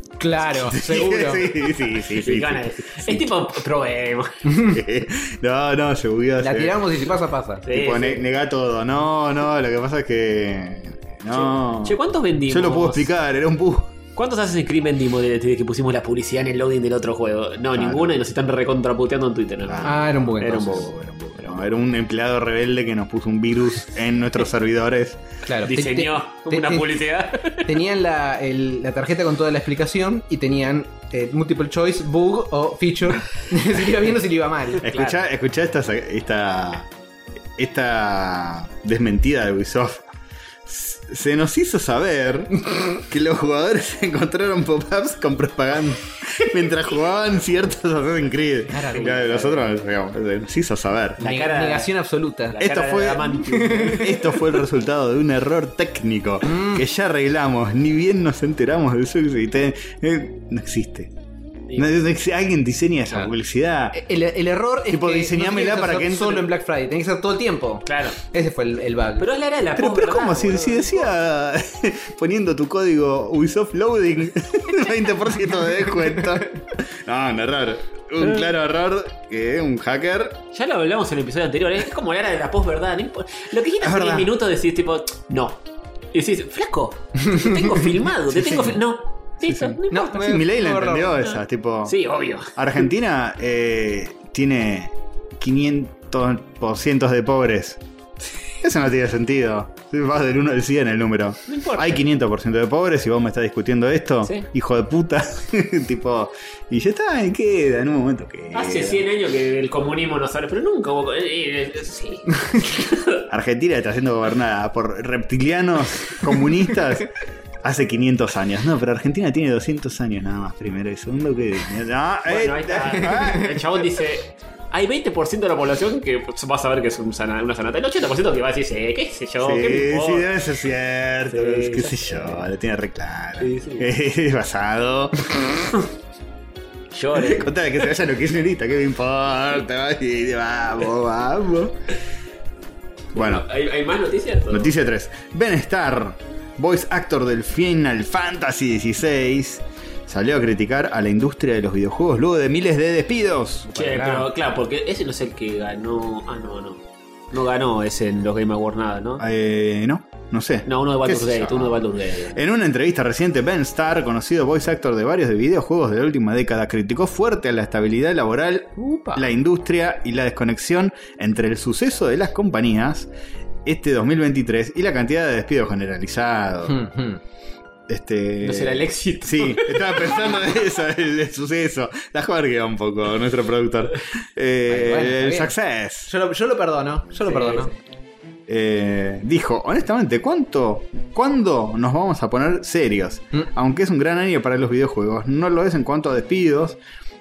Claro, seguro. Sí, sí, sí, sí, sí, Y ganas de decir, Es tipo, probemos. sí. No, no, se bugueó. La se- tiramos y si pasa, pasa. Sí, tipo, sí. ne- negá todo. No, no, lo que pasa es que. No. Che, ¿cuántos vendimos? Yo lo puedo explicar, era un bug. ¿Cuántos Assassin's Creed vendimos desde desde que pusimos la publicidad en el loading del otro juego? No, Claro. ninguna y nos están recontraputeando en Twitter. ¿no? Ah, era un bug. Era un entonces. bobo, era un bobo. No, era un empleado rebelde que nos puso un virus en nuestros servidores. Claro, te- Diseñó te- te- una te- publicidad. Tenían la, el- la tarjeta con toda la explicación y tenían eh, multiple choice, bug o feature. si le iba bien o si le iba mal. Escuchá, escuchá esta, sa- esta, esta desmentida de Ubisoft. S- Se nos hizo saber que los jugadores encontraron pop-ups con propaganda mientras jugaban ciertos Assassin's Creed. Cara dura. Claro, Nosotros digamos, se nos hizo saber. La Neg- cara- Negación absoluta. La Esto cara de fue, Adamantium. esto fue el resultado de un error técnico Mm. que ya arreglamos. Ni bien nos enteramos de su existencia. Eh, no existe. Sí. Eh, No- no exi- alguien diseña esa Claro. publicidad. El, el error es Tipo, que diseñámela tenés para hacer que entre- solo en Black Friday, tenés que hacer todo el tiempo. Claro. Ese fue el, el bug. Pero es la era de la Pero, post, pero ¿cómo? ¿verdad, Si, boludo? si decía poniendo tu código Ubisoft Loading, 20% de descuento. No, un error. Eh. Un claro error que un hacker. Ya lo hablamos en el episodio anterior, ¿eh? es como la era de la post-verdad. no impo- Lo que dijiste Es hace 10 verdad. minutos decís tipo, no. Y decís, flaco, te tengo filmado, te Sí, tengo sí. filmado. No, listo, sí. no importa. Sí, Milei la fue un entendió error. esa, tipo. Eh, Sí, obvio. Argentina eh, tiene 500% de pobres. Eso no tiene sentido. Vas del 1 al 100 el número. No importa. Hay 500% de pobres y vos me estás discutiendo esto. Sí. Hijo de puta. tipo, y ya está, y queda en un momento que. Hace 100 años que el comunismo no sale, pero nunca hubo... eh, eh, sí. Argentina está siendo gobernada por reptilianos comunistas hace 500 años. No, pero Argentina tiene 200 años nada más, primero y segundo que... Ah, eh, Bueno, ahí está. ah, El chabón dice. Hay 20% de la población que pues, va a saber que es un sana- una sanata. El 80% que va a decir, "Eh, qué sé yo, qué me Sí, sí, importa". debe ser cierto. Sí, qué ya sé sé. yo, lo tiene re claro. Sí, sí. Es basado. Llore. Contale que se vayan los kirchneristas, que me importa. Ay, Vamos, vamos. Bueno, ¿Hay, hay más noticias? Noticia 3. Ben Starr, voice actor del Final Fantasy XVI, salió a criticar a la industria de los videojuegos luego de miles de despidos. Che, pero claro, porque ese no es el que ganó. Ah, no, no. No ganó ese en los Game Awards nada, ¿no? Eh, no, no sé. No, uno de Baldur's ¿Qué sé Gate, yo? uno de Baldur's Gate. En una entrevista reciente, Ben Starr, conocido voice actor de varios de videojuegos de la última década, criticó fuerte a la estabilidad laboral, Upa. la industria y la desconexión entre el suceso de las compañías este 2023 y la cantidad de despidos generalizados. Hmm, hmm. Este... No será el éxito. Sí, estaba pensando en eso, el, el suceso. La juerga un poco, nuestro productor. Eh, Ay, bueno, el está bien. success. Yo, lo, yo lo perdono, yo lo Sí, perdono. Eh, dijo, honestamente, ¿cuánto, ¿cuándo nos vamos a poner serios? Mm. Aunque es un gran año para los videojuegos, no lo es en cuanto a despidos.